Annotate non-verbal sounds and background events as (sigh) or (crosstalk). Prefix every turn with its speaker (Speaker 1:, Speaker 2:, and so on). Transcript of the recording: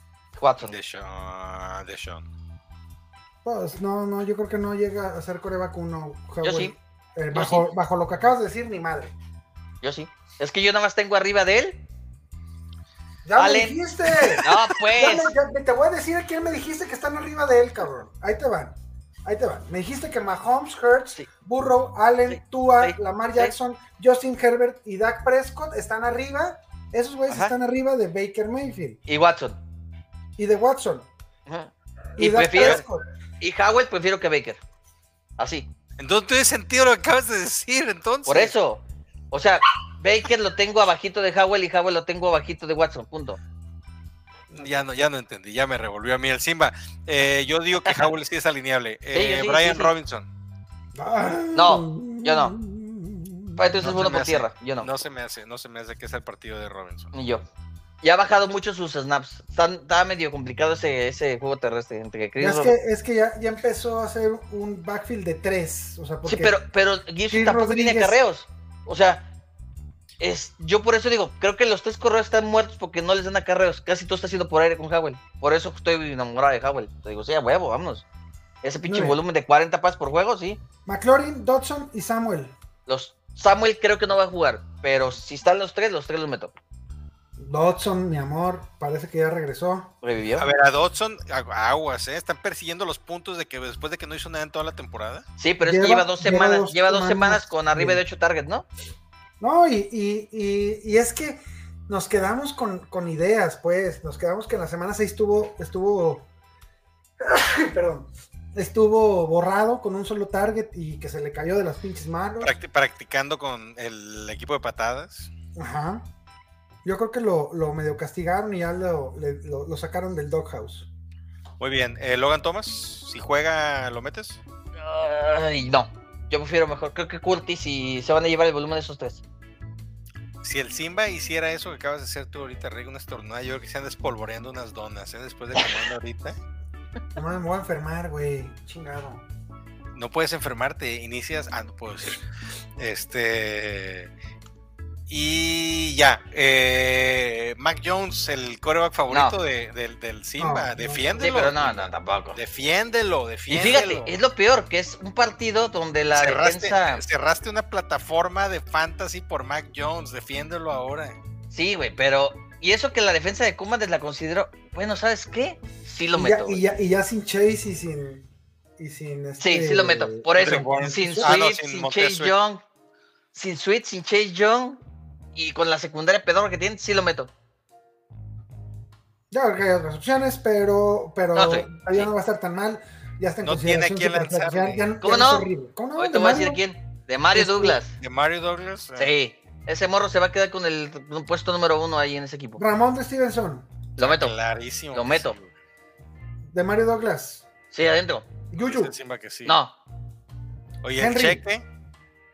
Speaker 1: Watson.
Speaker 2: Deshaun, Deshaun.
Speaker 3: Pues no, no, yo creo que no llega a ser coreback uno. Howell.
Speaker 1: Yo sí,
Speaker 3: Eh,
Speaker 1: yo
Speaker 3: bajo,
Speaker 1: sí.
Speaker 3: bajo lo que acabas de decir, ni madre.
Speaker 1: yo sí. Es que yo nada más tengo arriba de él.
Speaker 3: ¡Ya me
Speaker 1: Allen.
Speaker 3: dijiste!
Speaker 2: (laughs)
Speaker 1: No,
Speaker 3: Ya
Speaker 1: pues.
Speaker 3: me- ya- te voy a decir a quién me dijiste que están arriba de él, cabrón. Ahí te van. Ahí te van. Me dijiste que Mahomes, Hurts,
Speaker 1: Sí.
Speaker 3: Burrow, Allen,
Speaker 1: Sí.
Speaker 3: Tua,
Speaker 1: Sí.
Speaker 3: Lamar
Speaker 1: Sí.
Speaker 3: Jackson, Justin Herbert y Dak Prescott están arriba. Esos güeyes
Speaker 1: Ajá.
Speaker 3: están arriba de Baker Mayfield
Speaker 1: Y Watson.
Speaker 3: y de Watson.
Speaker 1: Ujú.
Speaker 3: Y,
Speaker 1: Y
Speaker 3: Dak
Speaker 1: prefiero-
Speaker 3: Prescott.
Speaker 1: Y Howell prefiero que Baker. Así.
Speaker 2: Entonces no tiene sentido lo que acabas de decir, entonces.
Speaker 1: Por eso. O sea, Baker lo tengo abajito de Howell y Howell lo tengo abajito de Watson. Punto.
Speaker 2: Ya no, ya no entendí, ya me revolvió a mí el Simba. Eh, yo digo que Howell sí es alineable. Eh,
Speaker 1: sí, sí,
Speaker 2: Brian
Speaker 1: sí.
Speaker 2: Robinson.
Speaker 1: No, yo no. Pues Entonces
Speaker 2: No
Speaker 1: es
Speaker 2: se
Speaker 1: bueno
Speaker 2: me
Speaker 1: por
Speaker 2: hace.
Speaker 1: tierra. Yo
Speaker 2: No.
Speaker 1: no.
Speaker 2: se me hace, no se me hace que es el partido de Robinson.
Speaker 1: Ni yo. Y ha bajado mucho sus snaps. Está, está medio complicado ese, ese juego terrestre. Entre Chris
Speaker 3: Es
Speaker 1: Rob-
Speaker 3: que, es que ya, ya empezó a hacer un backfield de tres. O sea, porque
Speaker 1: Sí, pero, pero Gibson
Speaker 3: Chris
Speaker 1: tampoco tiene
Speaker 3: Rodríguez.
Speaker 1: carreos. O sea, es, yo por eso digo, creo que los tres correos están muertos porque no les dan acarreos. Casi todo está haciendo por aire con Howell. Por eso estoy enamorado de Howell. Te digo, sí, a huevo, vámonos. Ese pinche
Speaker 3: bien.
Speaker 1: volumen de 40 pas por juego, sí.
Speaker 3: McLaurin, Dodson y Samuel.
Speaker 1: Los Samuel creo que no va a jugar, pero si están los tres, los tres los meto.
Speaker 3: Dodson, mi amor, parece que ya regresó.
Speaker 1: ¿Revivió?
Speaker 2: A ver, a Dodson, agu- aguas, ¿eh? Están persiguiendo los puntos de que después de que no hizo nada en toda la temporada.
Speaker 1: Sí, pero es que
Speaker 3: lleva-
Speaker 1: lleva dos
Speaker 3: lleva
Speaker 1: semanas, lleva dos,
Speaker 3: dos
Speaker 1: semanas
Speaker 3: semanas,
Speaker 1: con arriba
Speaker 3: sí.
Speaker 1: de 8 targets, ¿no?
Speaker 3: No, y, y- y- y es que nos quedamos con, con ideas, pues. Nos quedamos que en la semana 6 estuvo, estuvo, (coughs) perdón, estuvo borrado con un solo target y que se le cayó de las pinches manos.
Speaker 2: Practi- practicando con el equipo de patadas.
Speaker 3: Ajá. Yo creo que lo, lo medio castigaron y ya lo, le- lo- lo sacaron del doghouse.
Speaker 2: Muy bien. eh, Logan Thomas, si juega, ¿lo metes?
Speaker 1: Ay, no. Yo prefiero mejor, creo que Curtis y se van a llevar el volumen de esos tres.
Speaker 2: Si el Simba hiciera eso que acabas de hacer tú ahorita, Rick, unas tornadas, yo creo que se han despolvoreando unas donas, ¿eh? Después de comerlo ahorita.
Speaker 3: No me voy a enfermar, güey. Chingado.
Speaker 2: No puedes enfermarte, inicias. Ah, no puedo decir. Este. Y ya, eh, Mac Jones, el coreback favorito de- del, del Simba,
Speaker 3: No, no.
Speaker 2: defiéndelo.
Speaker 1: Sí, pero no, no, tampoco.
Speaker 2: Defiéndelo,
Speaker 1: Y
Speaker 2: defiéndelo.
Speaker 1: fíjate, es lo peor, que es un partido donde la
Speaker 2: cerraste,
Speaker 1: defensa...
Speaker 2: cerraste una plataforma de fantasy por Mac Jones, defiéndelo ahora.
Speaker 1: Sí, güey, pero... Y eso que la defensa de Cumbades la considero... Bueno, ¿sabes qué? Sí lo
Speaker 3: y,
Speaker 1: meto.
Speaker 3: ya,
Speaker 1: güey.
Speaker 3: y, ya, y ya sin Chase y sin. Y sin
Speaker 1: Sí,
Speaker 3: este-
Speaker 1: sí lo meto. Por eso,
Speaker 2: Andre Ward.
Speaker 1: sin Sweet,
Speaker 2: Ah, no, sin
Speaker 1: sin,
Speaker 2: Montez
Speaker 1: Chase
Speaker 2: Sweat.
Speaker 1: Young, sin Sweet, sin Chase Young, y con la secundaria pedorra que tienen, sí lo meto.
Speaker 3: Ya creo que hay otras opciones, pero, pero
Speaker 1: No, sí,
Speaker 3: ya
Speaker 1: sí.
Speaker 3: no va a estar tan mal. Ya está en
Speaker 2: No
Speaker 3: consideración
Speaker 2: tiene a quién
Speaker 3: superflex,
Speaker 2: lanzarle.
Speaker 3: ya- ya-
Speaker 1: ¿Cómo
Speaker 3: ya es
Speaker 1: no?
Speaker 3: horrible. ¿Cómo no?
Speaker 1: Hoy te
Speaker 3: De
Speaker 1: voy a decir
Speaker 3: Mario.
Speaker 1: quién. De Mario
Speaker 3: Este,
Speaker 1: Douglas.
Speaker 2: De Mario Douglas. eh,
Speaker 1: Sí. Ese morro se va a quedar con el puesto número uno ahí en ese equipo.
Speaker 3: Ramón de Stevenson,
Speaker 1: Lo meto.
Speaker 2: Clarísimo.
Speaker 1: Lo
Speaker 2: que
Speaker 1: meto.
Speaker 2: sí, güey.
Speaker 3: de Mario Douglas,
Speaker 1: Sí, adentro.
Speaker 3: Yuyu.
Speaker 2: Dice Simba que sí.
Speaker 1: No,
Speaker 2: Oye,
Speaker 3: Henry.
Speaker 2: el cheque.